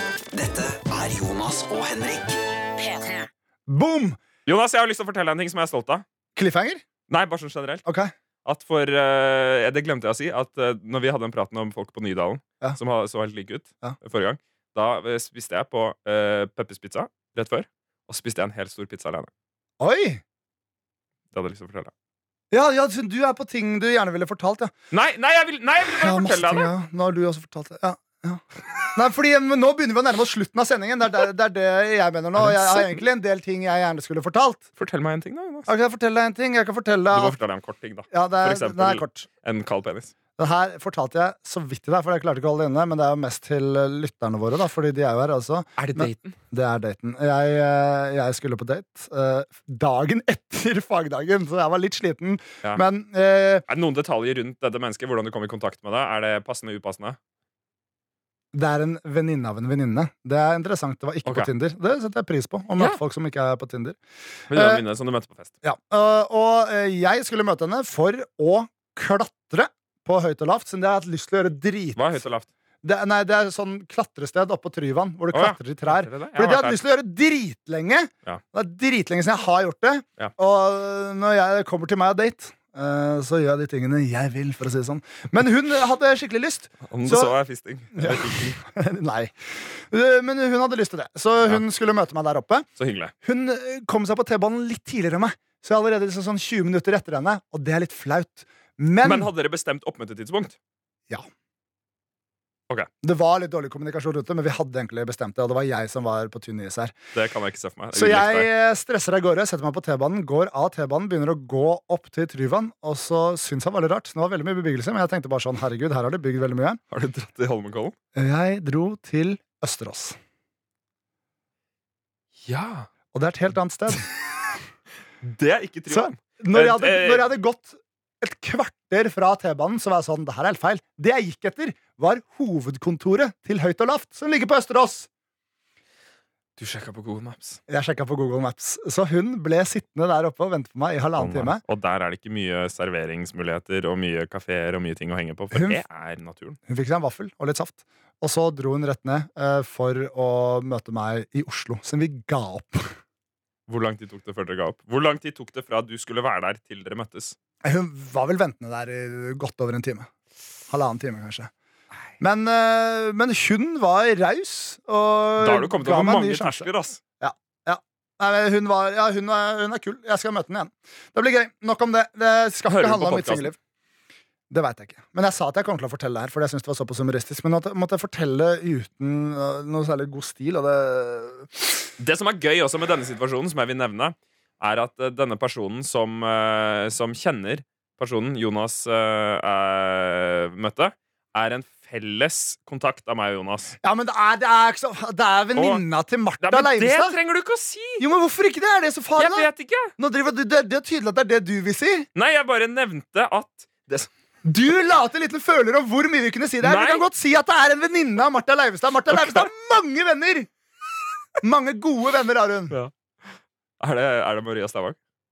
Dette er Jonas og Henrik. P3. Boom! Jonas, jeg har lyst til å fortelle deg en ting som jeg er stolt av. Cliffhanger? Nei, bare sånn generelt. Ok. At for, eh, Det glemte jeg å si. At eh, når vi hadde den praten om folk på Nydalen Ja. som ha- så helt like ut Ja. forrige gang, da eh, spiste jeg på uh, Peppers Pizza rett før. Og så spiste jeg en helt stor pizza alene. Oi! Det hadde jeg lyst til å fortelle deg. Ja, ja, så du er på ting du gjerne ville fortalt, ja. Nei, nei, jeg vil, nei, jeg vil bare ja masse fortelle ting, deg det! ja. Nå har du også fortalt det. Ja. Ja. Nei, fordi eh, men Nå begynner vi å nærme oss slutten av sendingen. Det er, det, det er det jeg mener nå. Er det Jeg har sant? egentlig en del ting jeg gjerne skulle fortalt. Fortell meg en ting, da. Jonas. Jeg kan fortelle deg en ting. Jeg kan fortelle Du må deg at fortelle deg en kort ting, da. ja, for det er, eksempel- den er kort. En kald penis. Den her fortalte jeg så vidt til deg, for jeg klarte ikke å holde det inne. Men det er jo mest til eh, lytterne våre, da, fordi de er jo her, altså. Er det Men- daten? Det er daten. Jeg, eh, jeg skulle på date eh, dagen etter fagdagen, så jeg var litt sliten. Ja. Men eh, Er det noen detaljer rundt dette mennesket? Hvordan du kom i kontakt med det? Er det passende upassende? det er en venninne av en venninne. Det er interessant. Det var ikke Ok. på Tinder. Det setter jeg pris på. Å møte Ja. folk som ikke er på Tinder. Men det var Eh, en venninne som du møtte på fest. Ja. eh, og eh, jeg skulle møte henne for å klatre på høyt og lavt, siden jeg har hatt lyst til å gjøre drit. Hva er høyt og lavt? Det, nei, det er sånn klatrested oppe på Tryvann, Å, hvor du ja. klatrer i trær. Hørte dere det? Jeg Fordi det har hadde jeg vært lyst til å gjøre dritlenge. Ja. Det er dritlenge siden jeg har gjort det. Ja. Og eh, når jeg kommer til meg og date, eh, så gjør jeg de tingene jeg vil, for å si det sånn. Men hun hadde skikkelig lyst. der. Om du så- så er fisting. Ja. Nei. Eh, Men hun hadde lyst til det, så hun skulle møte meg der oppe. Så hyggelig. Hun eh, kom seg på T-banen litt tidligere enn meg, så jeg er allerede liksom sånn 20 minutter etter henne, og det er litt flaut. Men, Men hadde dere bestemt oppmøtetidspunkt? det var litt dårlig kommunikasjon rundt det, men vi hadde egentlig bestemt det, og det var jeg som var på tynn is her. Det kan jeg ikke se for meg. Så Det er ulikt jeg deg. eh, stresser av gårde, setter meg på T-banen, går av T-banen, begynner å gå opp til Tryvann, og så syns han var litt rart. Det var veldig mye bebyggelse, men jeg tenkte bare sånn, herregud, her har de bygd veldig mye. Har du dratt til Holmenkollen? Jeg dro til Østerås, Ja. og det er et helt annet sted. Det er ikke Så, trivielt. når, jeg hadde, Eh, eh. når jeg hadde gått et kvarter fra T-banen, så var jeg sånn, det her er helt feil. Det jeg gikk etter, var hovedkontoret til Høyt og Lavt, som ligger på Østerås. Du sjekka på Google Maps. Jeg sjekka på Google Maps, så hun ble sittende der oppe og vente på meg i halvannen time. Og der er det ikke mye serveringsmuligheter og mye kafeer og mye ting å henge på. For Hun- det er naturen. Hun fikk seg en vaffel og litt saft. Og så dro hun rett ned eh, for å møte meg i Oslo, som vi ga opp. Hvor lang tid tok det før dere ga opp? Hvor lang tid tok det fra du skulle være der, til dere møttes? Eh, Hun var vel ventende der i godt over en time. Halvannen time, kanskje. Men, eh, men hun var raus og Da har du kommet Øh, ga over meg en ny mange sjanse. terskler, ass. Nei, men hun, var, ja, hun, er, hun er kul. Jeg skal møte henne igjen. Det blir gøy. Nok om det. Det skal Hører ikke hun handle på om mitt podcasten? singelliv. Det veit jeg ikke. Men jeg sa at jeg kom til å fortelle det her. Fordi jeg synes det var såpass humoristisk Men at jeg måtte fortelle uten øh, noe særlig god stil. Og det Det som er gøy også med denne situasjonen, som jeg vil nevne, er at eh, denne personen som, eh, som kjenner personen Jonas eh, eh, møtte, er en felles kontakt av meg og Jonas. Ja, men det er, det er, ikke så- det er venninna til Nei, Martha men det Leivestad. trenger du ikke å si! Jo, men Hvorfor ikke det? Er det så farlig? Jeg da? vet ikke! Nå driver du, det, det er tydelig at det er det du vil si. Nei, jeg bare nevnte at det, som- Du la til liten føler om hvor mye vi kunne si det. her. Nei. Du kan godt si at det er en venninne av Martha Leivestad. Martha Leivestad har mange venner! Mange gode venner har hun. er, det, er det Maria Stavang?